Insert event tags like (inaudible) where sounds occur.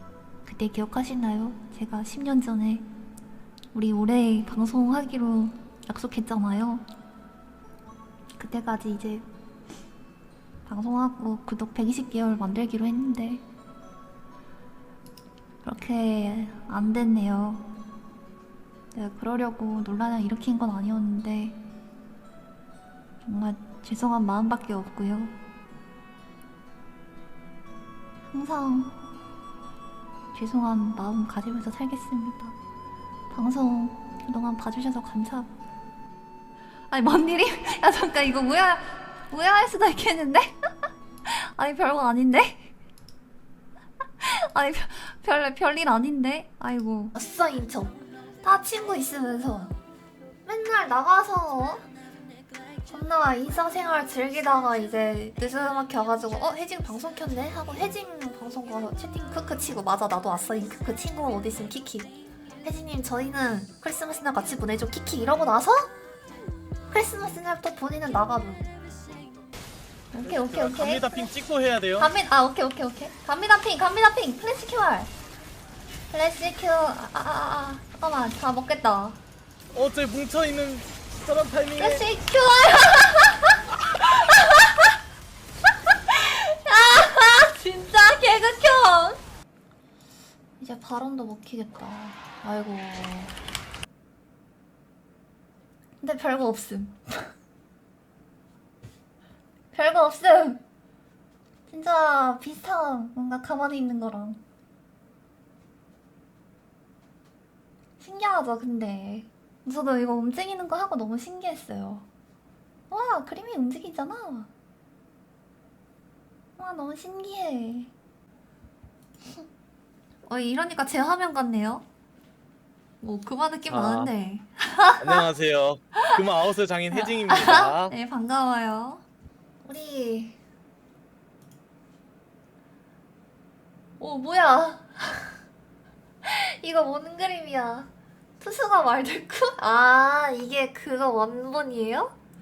그때 기억하시나요? 제가 10년 전에 우리 올해 방송하기로 약속했잖아요. 그때까지 이제 방송하고 구독 120개월 만들기로 했는데 그렇게 안 됐네요. 내가 그러려고 논란을 일으킨 건 아니었는데 정말 죄송한 마음밖에 없고요. 항상 죄송한 마음 가지면서 살겠습니다. 방송 그동안 봐주셔서 감사. 아니 뭔 일이? (laughs) 야 잠깐 이거 오해 오해할 수도 있겠는데? (laughs) 아니 별거 아닌데? (laughs) 아니 별- 별 별일 아닌데? 아이고. 아싸인 척. 다 친구 있으면서 맨날 나가서 존나 일상생활 즐기다가 이제 늦음막히 와가지고 어 혜진 방송 켰네 하고 혜진 방송 가서 채팅 크크 치고 맞아 나도 아싸인 크크 친구 어디 있음 키키 혜진님 저희는 크리스마스 날 같이 보내줘 키키 이러고 나서 크리스마스 날또 본인은 나가고 오케이 오케이 오케이 갑니다 핑 찍고 해야 돼요. 갑니다. 아 오케이 오케이 오케이. 갑니다 핑 갑니다 핑. 플래시 QR. 플래시 Q. 아아 아 아, 아. 잠깐만 다 먹겠다. 어째 뭉쳐 있는 저런 타이밍에 플래시 QR. (laughs) 아 진짜 개극형. 이제 발언도 먹히겠다. 아이고. 근데 별거 없음. (laughs) 별거 없음. 진짜 비슷한 뭔가 가만히 있는 거랑 신기하죠 근데 저도 이거 움직이는 거 하고 너무 신기했어요. 와 그림이 움직이잖아. 와 너무 신기해. (laughs) 어 이러니까 제 화면 같네요. 뭐 그만 느낌 아. 나는데. (laughs) 안녕하세요. 금화 아웃의 장인 혜진입니다. (laughs) 네 반가워요. 우리 오 뭐야? 이거 뭔 그림이야 투수가 말듣고 아 이게 그거 원본이에요?